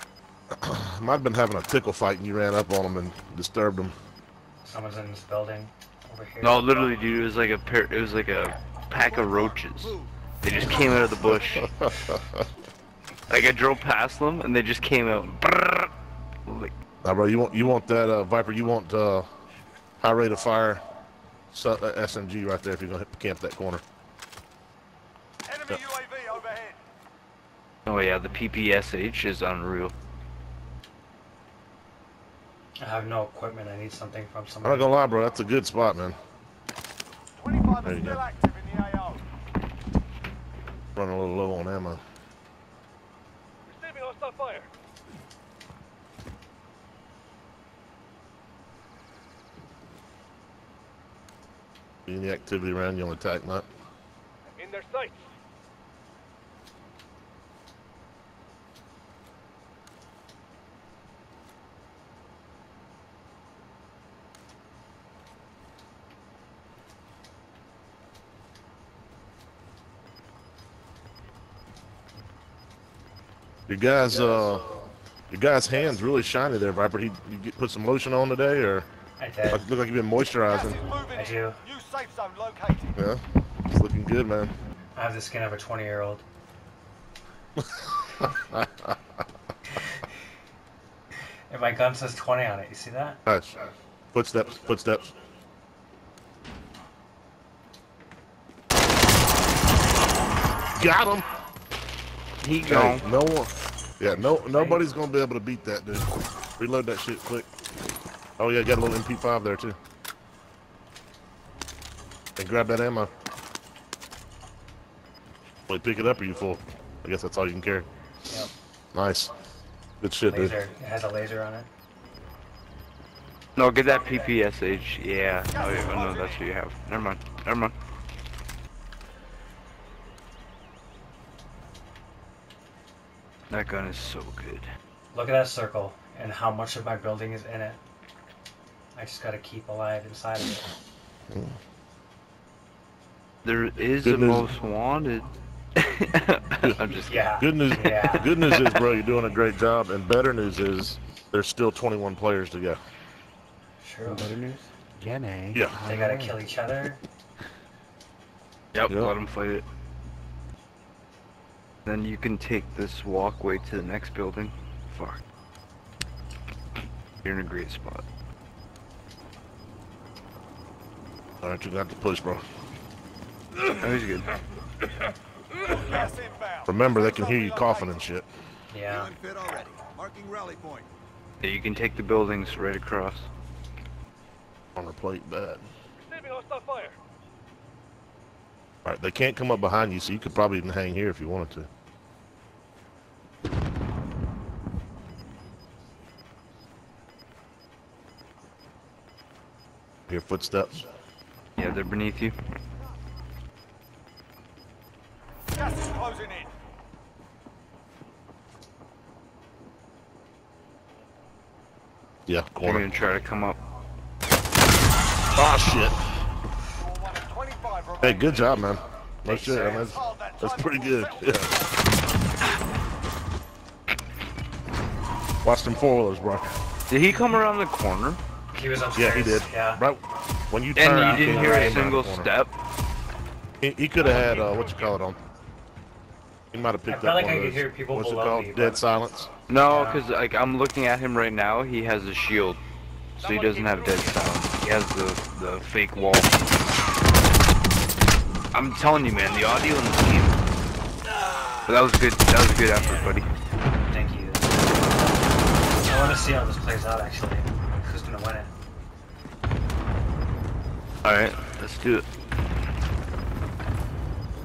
Might have been having a tickle fight and you ran up on them and disturbed them. Someone's in this building over here. No, literally, dude, it was like a pair, it was like a pack of roaches. They just came out of the bush. like I drove past them and they just came out. Like, Now, bro, you want you want that uh, Viper? You want uh, high rate of fire su- SMG right there if you're gonna camp that corner. Enemy UAV overhead. oh yeah, the PPSH is unreal. I have no equipment. I need something from somebody. I'm not gonna lie, bro. That's a good spot, man. 25 There you still go. active in the AO. Running a little low on ammo. Receiving hostile fire. Any activity around you on attack map? In their sights. Your guy's uh, your guy's hands really shiny there, Viper. He you get, put some lotion on today, or I did. look like you've been moisturizing. I do. New safe zone located. Yeah, it's looking good, man. I have the skin of a 20 year old. and my gun says 20 on it. You see that? Nice. Footsteps, footsteps. Got him. He Hey, gone. no one. Yeah, no, nobody's gonna be able to beat that, dude. Reload that shit quick. Oh yeah, got a little MP5 there too. And grab that ammo. Wait, pick it up or you full? I guess that's all you can carry. Yep. Nice. Good shit, dude. It has a laser on it. No, get that PPSH. Yeah. Oh, yeah, oh, no, that's what you have. Never mind. Never mind. That gun is so good. Look at that circle and how much of my building is in it. I just gotta keep alive inside of it. Hmm. There is Good a news. most wanted. I'm just Yeah. Good news. Yeah. Good news is, bro, you're doing a great job. And better news is, there's still 21 players to go. Sure. Better news? Jenny. Yeah. They gotta kill each other. Yep, Yep. let them fight it. Then you can take this walkway to the next building. Fuck. You're in a great spot. All right, you got to push, bro. That was good. Remember, they can hear you coughing and shit. Yeah. Feeling fit already. Marking rally point. Yeah, you can take the buildings right across. On the plate, bad. Receiving hostile fire. All right, they can't come up behind you, so you could probably even hang here if you wanted to. Hear footsteps. Yeah, they're beneath you. Gas is closing in. Yeah, They're corner. gonna try to come up. Oh shit! You're one of 25 Hey, good job, man. No shit. sir. I mean, Hold That's pretty good. Yeah. Watch them four wheelers, bro. Did he come around the corner? He was upstairs. Yeah, he did. Yeah. Right when you turn, And you didn't hear a single step? He, he could have had uh, what you call it on. He might have picked felt up like one I of could those- hear people What's it called? me, Dead but- silence. No, Yeah. because like I'm looking at him right now. He has a shield, so he doesn't have dead silence. He has the the fake wall. I'm telling you, man, the audio in this game. But that was good. That was a good effort, buddy. Thank you. I want to see how this plays out, actually. Who's gonna win it? All right, let's do it.